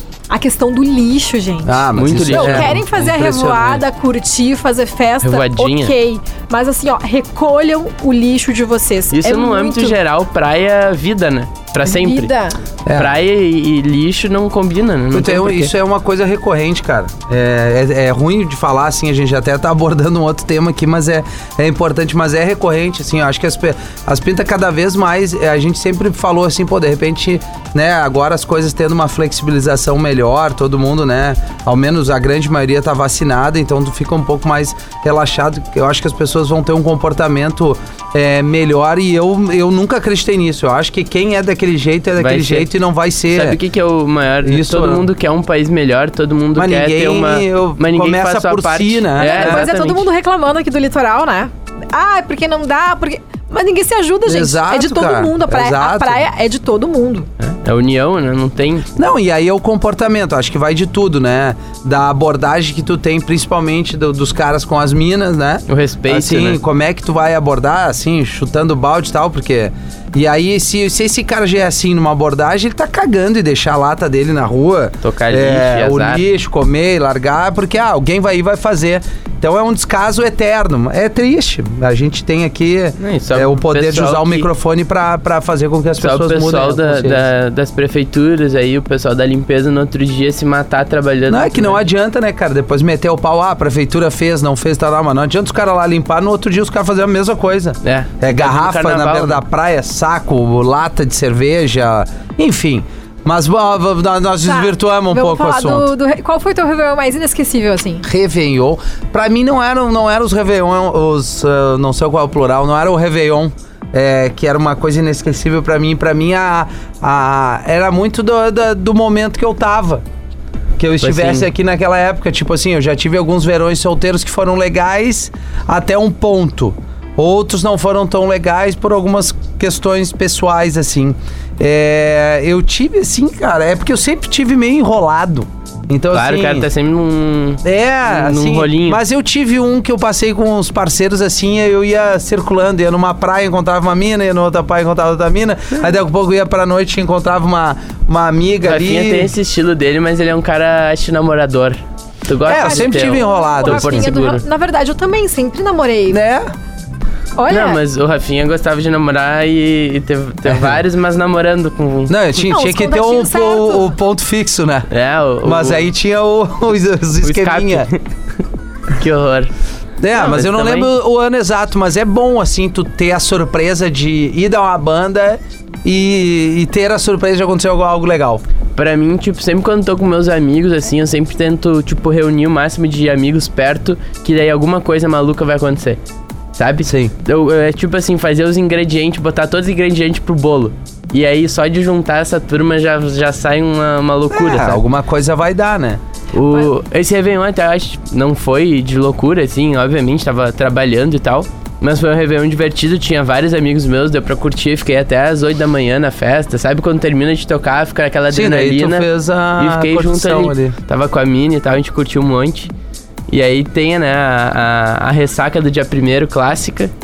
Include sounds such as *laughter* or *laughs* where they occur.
a questão do lixo, gente. Ah, mas Muito isso lixo. Não, é querem fazer a impressionante. revoada, curtir, fazer festa, Revoadinha. ok. Mas assim, ó, recolham o lixo de vocês. Isso é no muito âmbito geral, praia, vida, né? Pra sempre. Vida. É. Praia e, e lixo não combina, né? Não tem Então, porquê. isso é uma coisa recorrente, cara. É, é- é ruim de falar, assim, a gente até tá abordando um outro tema aqui, mas é, é importante, mas é recorrente, assim, eu acho que as, pe- as pintas cada vez mais, é, a gente sempre falou assim, pô, de repente, né, agora as coisas tendo uma flexibilização melhor, todo mundo, né, ao menos a grande maioria tá vacinada, então tu fica um pouco mais relaxado, eu acho que as pessoas vão ter um comportamento é, melhor e eu, eu nunca acreditei nisso, eu acho que quem é daquele jeito é daquele ser. jeito e não vai ser... Sabe o que, que é o maior? Isso, todo né? mundo quer um país melhor, todo mundo Mas quer ninguém- ter uma. eu- mas ninguém começa faz sua por parte. si, né? Mas é todo exatamente. mundo reclamando aqui do litoral, né? Ah, é porque não dá, porque. Mas ninguém se ajuda, gente. Exato, é de todo cara. mundo. A praia, a Exato. praia é de todo mundo. É união, né? Não tem. Não, e aí é o comportamento, acho que vai de tudo, né? Da abordagem que tu tem, principalmente do- dos caras com as minas, né? O respeito, Assim, né? como é que tu vai abordar, assim, chutando balde e tal, porque... E aí, se, se esse cara já é assim numa abordagem, ele tá cagando e deixar a lata dele na rua. Tocar é, lixo e o azar. lixo, comer e largar, porque ah, alguém vai ir e vai fazer. Então é um descaso eterno. É triste. A gente tem aqui Não, e só é, o o poder de pessoal usar o que- microfone pra pra fazer com que as Só o pessoas mudem. pessoal a da- consciência. da- das prefeituras aí, o pessoal da limpeza no outro dia se matar trabalhando. Não, é que não adianta, né, cara? Depois meter o pau, ah, a prefeitura fez, não fez, tá lá, mas não adianta os caras lá limpar, no outro dia os caras fazem a mesma coisa. É. É garrafa Carnaval, na beira né? da praia, saco, lata de cerveja, enfim. Mas ó, v- nós- nós Tá, desvirtuamos um vamos pouco o falar assunto. do- do re- qual foi o teu Réveillon mais inesquecível, assim? Réveillon. Pra mim não eram, não eram os Réveillon, os, ah, não sei qual é o plural, não era o Réveillon. é, que era uma coisa inesquecível pra mim. Pra mim, a, a- era muito do, da- do momento que eu tava. Que eu estivesse assim. aqui naquela época. Tipo assim, eu já tive alguns verões solteiros que foram legais até um ponto. Outros não foram tão legais por algumas questões pessoais, assim. É, eu tive, assim, cara, é porque eu sempre tive meio enrolado. Então, Claro, assim, o cara tá sempre num. é, Num assim, rolinho. Mas eu tive um que eu passei com uns parceiros assim, eu ia circulando, ia numa praia, encontrava uma mina, ia numa outra praia, encontrava outra mina. É. Aí daqui a pouco eu ia pra noite, encontrava uma, uma O amiga Rafinha ali. tem esse estilo dele, mas ele é um cara acho namorador. Tu gosta É, eu de sempre ter tive um- enrolado. Tô O assim. por Rafinha do- seguro. na verdade, eu também sempre namorei. Né? Olha, Não, mas o Rafinha gostava de namorar e, e ter, *laughs* ter vários, mas namorando com. Não, eu tinha, Não, tinha os que ter o, contatinhos certo. o, o ponto fixo, né? É, o, o- Mas aí tinha o, *laughs* os, os o escape. esqueminha. *laughs* que horror. É, mas, mas eu não também- lembro o ano exato, mas é bom, assim, tu ter a surpresa de ir dar uma banda e, e ter a surpresa de acontecer algo, algo legal. Pra mim, tipo, sempre quando tô com meus amigos, assim, eu sempre tento, tipo, reunir o máximo de amigos perto, que daí alguma coisa maluca vai acontecer. Sabe? Sim. Eu, eu- é tipo assim, fazer os ingredientes, botar todos os ingredientes pro bolo. E aí, só de juntar essa turma já, já sai uma, uma loucura, É, sabe? alguma coisa vai dar, né? O, esse Réveillon até eu acho que não foi de loucura, assim, obviamente, tava trabalhando e tal. Mas foi um Réveillon divertido, tinha vários amigos meus, deu pra curtir, fiquei até às 8 da manhã na festa, sabe? Quando termina de tocar, fica aquela Sim, daí tu adrenalina. fez a e fiquei junto curtição ali. ali. Tava com a Mini e tal, a gente curtiu um monte. E aí tem, né, a, a- a ressaca do dia primeiro clássica.